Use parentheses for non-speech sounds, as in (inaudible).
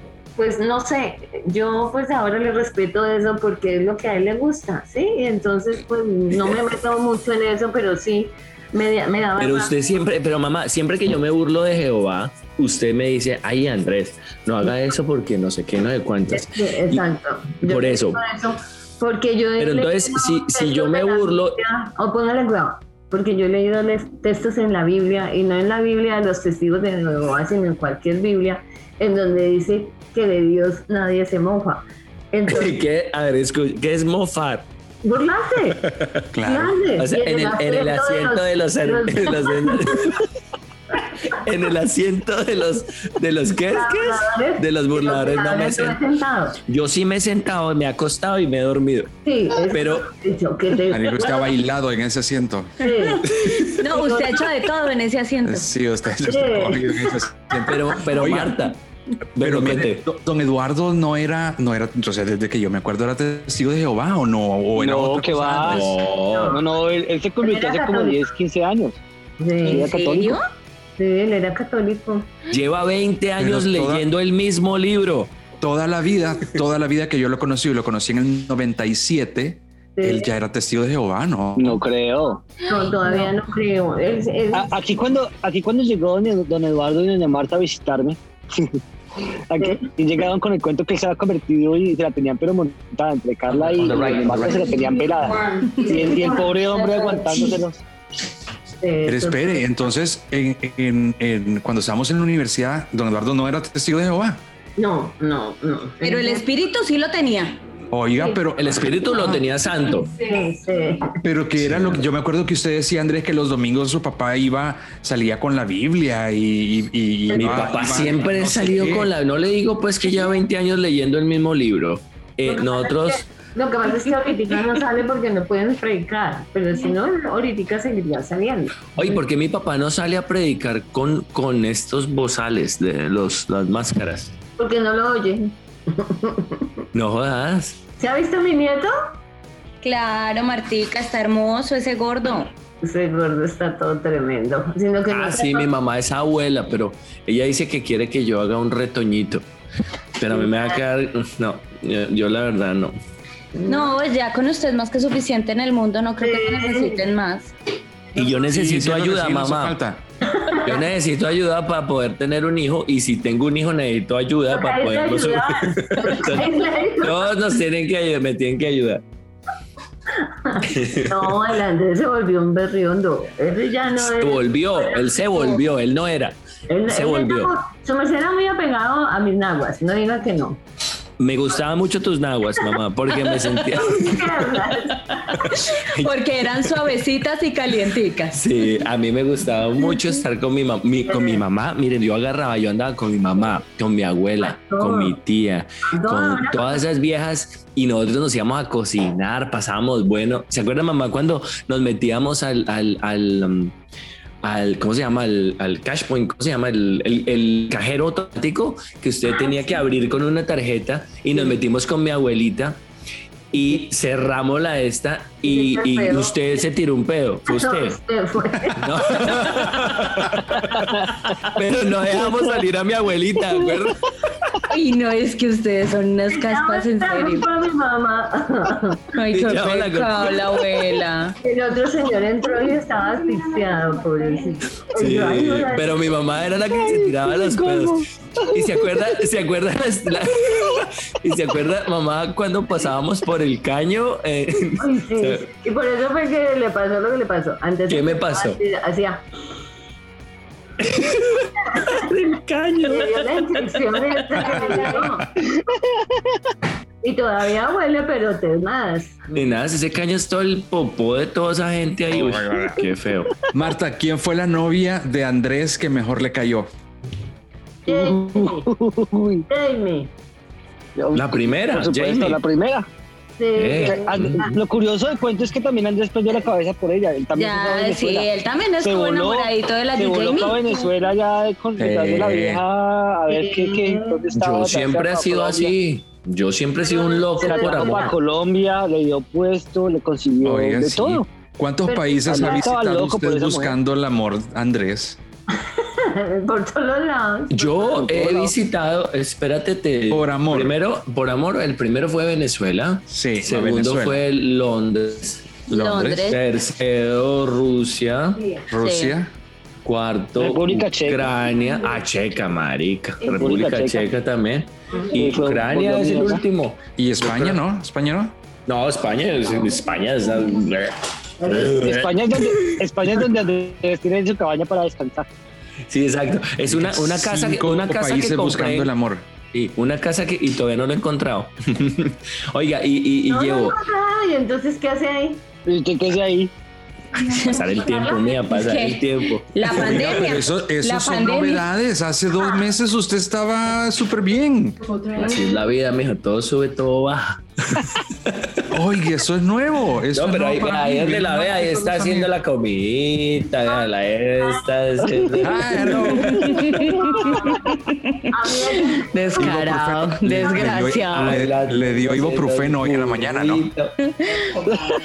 pues no sé, yo pues ahora le respeto eso porque es lo que a él le gusta, ¿sí? Y entonces pues no me meto mucho en eso, pero sí me, me daba... Pero más- usted siempre, pero mamá, siempre que yo me burlo de Jehová, usted me dice, ay Andrés, no haga eso porque no sé qué, no sé cuántas. Sí, Exacto. Yo por eso. pienso eso, Porque yo he Pero entonces, leído si- si yo textos me de la burlo- (laughs) Biblia, O póngale cuidado, porque yo he leído les- textos en la Biblia, y no en la Biblia de los testigos de Jehová, sino en cualquier Biblia, en donde dice que de Dios nadie se moja. Entonces, ¿Qué, a ver, escu- ¿qué es mofar? burlarse. Claro. burlarse. O sea, Y en el, en el asiento de los, en de los- (laughs) los- en el asiento de los de los ¿qué es? ¿Qué es? De los burladores no me burladores sent- no sentado. Yo sí me he sentado, me he acostado y me he dormido. Sí, es- Pero dicho, que te- Marico, usted ha bailado en ese asiento. (laughs) sí. No, usted ha hecho de todo en ese asiento. Sí, usted usted ha cogido en ese asiento. pero pero Oiga, Marta, Pero pero mire, do- don Eduardo no era, no era, entonces desde que yo me acuerdo era testigo de Jehová o no, o era No, otra que cosa va. antes. No, no, no, él, él se convirtió hace como 10, 15 años. Sí, ¿Era ¿En católico? serio? sí, él era católico. lleva 20 años Pero toda- leyendo el mismo libro. Toda la vida, toda la vida que yo lo conocí, y lo conocí en el 97, Sí. él ya era testigo de Jehová, ¿no? No creo. No, todavía no, creo. Él- él- Ah, A- aquí, cuando, aquí cuando llegó don, don Eduardo y doña Marta a visitarme, (laughs) aquí, y llegaron con el cuento que él se había convertido y se la tenían pero montada entre Carla y On the right, doña on the Marta right. se la tenían velada. Y el, y el pobre hombre (laughs) aguantándoselos. Eh, Pero espere, entonces en, en- en- cuando estábamos en la universidad, don Eduardo no era testigo de Jehová. No, no, no. Pero el espíritu sí lo tenía. Oiga, pero El espíritu Ah. lo tenía santo. Sí, sí. Pero que era lo que yo me acuerdo que usted decía, Andrés, que los domingos su papá iba, salía con la Biblia y. y- y- Mi iba- papá iba- siempre no ha sé salido qué. con la... No le digo pues que lleva 20 años leyendo el mismo libro. Eh, nosotros... Lo que pasa es que ahorita no sale porque no pueden predicar, pero si no, ahorita seguiría saliendo. Oye, ¿por qué mi papá no sale a predicar con, con estos bozales de los, las máscaras? Porque no lo oyen. No jodas. ¿Se ha visto mi nieto? Claro, Martica, está hermoso ese gordo. Ese gordo está todo tremendo. Sino que Ah, no- sí, mi mamá es abuela, pero ella dice que quiere que yo haga un retoñito. Pero a mí me va a quedar... No, yo, yo la verdad no. No, pues ya con usted es más que suficiente en el mundo, no creo que Sí. necesiten más. Y yo Sí, necesito sí, es lo que ayuda, sí nos hace mamá. falta. Yo necesito ayuda para poder tener un hijo y si tengo un hijo necesito ayuda para Toca poderlo es subir. ayudar. (laughs) Toca es ayudar. Todos nos tienen que ayudar, me tienen que ayudar. No, el Andrés se volvió un berriondo. Él ya no Se es. volvió, él se volvió, él no era. él- se él era volvió. como- Su merced era muy apegado a mis naguas, no diga que no. (laughs) Me gustaban mucho tus naguas, mamá, porque me sentía... Porque eran suavecitas y calienticas. Sí, a mí me gustaba mucho estar con mi, mam- mi- con mi mamá. Miren, yo agarraba, yo andaba con mi mamá, con mi abuela, con mi tía, con Dora. todas esas viejas y nosotros nos íbamos a cocinar, pasábamos bueno. ¿Se acuerdan, mamá, cuando nos metíamos al, al, al, um, al- ¿cómo se llama? Al, al cash point, ¿cómo se llama? El, el- el cajero automático que usted tenía que abrir con una tarjeta y nos metimos con mi abuelita. Y cerramos la esta y, Y y el pedo. usted se tiró un pedo. Fue usted. Usted fue. No. (laughs) Pero no dejamos salir a mi abuelita, ¿de acuerdo? Y no es que ustedes son unas caspas en Ya me serio. está mi mamá. Ay, qué Ya me la pecado culpa. la abuela. El otro señor entró y estaba asfixiado, pobrecito. Sí, Yo, ay, hola. pero mi mamá era la que se tiraba los pedos. Y se acuerda, se acuerda, las- la- y se acuerda, mamá, cuando pasábamos por el caño, eh, Ay, sí. se- Y por eso fue que le pasó lo que le pasó. Antes ¿Qué me pasó? Hacía- Hacía. el caño. le dio la infección y hasta que le llegó. Y todavía huele, pero te más. Y nada, ese caño es todo el popó de toda esa gente ahí. Uy, qué feo. Marta, ¿quién fue la novia de Andrés que mejor le cayó? Jamie, Uy, Jamie. La primera, por supuesto, Jamie. la primera. Sí. Eh. And- lo curioso del cuento es que también Andrés perdió la cabeza por ella. Él también se fue a Ya, sí, Venezuela. él también Se estuvo voló, enamoradito de la se DJ voló para Miku. Venezuela ya con detrás de la Eh. vieja a ver qué, qué dónde estaba Yo otra vez siempre para he sido Colombia. así. Yo siempre he sido un loco Se la por trajo amor. para Colombia le dio puesto le consiguió Oigan, de sí. todo ¿Cuántos Pero países ha Andrés estaba visitado loco por usted esa mujer. buscando el amor, Andrés? Por todos lados. Yo Por he lado. visitado, espérate, te. Por amor. Primero, por amor, el primero fue Venezuela. Sí, El segundo Venezuela. fue Londres. Londres. Tercero, Rusia. Rusia. Cuarto, República Checa. Ucrania. Ah, Checa, marica. República Checa, Checa. también. Y Y fue Ucrania es el Colombia. último. Y España, ¿no? España, ¿no? No, España es. España es. Eh. España es donde España es donde Andrés tiene su cabaña para descansar Sí, exacto. Es una, una casa, que- Cinco una casa países que compré. buscando el amor. Sí, una casa que y todavía no lo he encontrado. (laughs) Oiga, y, y- y No, llevo no pasa. Y entonces, ¿qué hace ahí? y que quede ahí pasar el tiempo, mira, pasar ¿Qué? el tiempo. La Oiga, pandemia. pero eso, eso la son (laughs) pandemia. novedades. Hace dos meses usted estaba súper bien. Así es la vida, mijo, todo sube, todo baja. Oye, eso es nuevo. Eso No, es nuevo pero ahí, para ahí mí. donde la ve, ahí está haciendo la comidita, vea, la (laughs) esta, esta. Ah, no. Descarado, desgraciado. Le- le dio ibuprofeno hoy en la mañana, ¿no?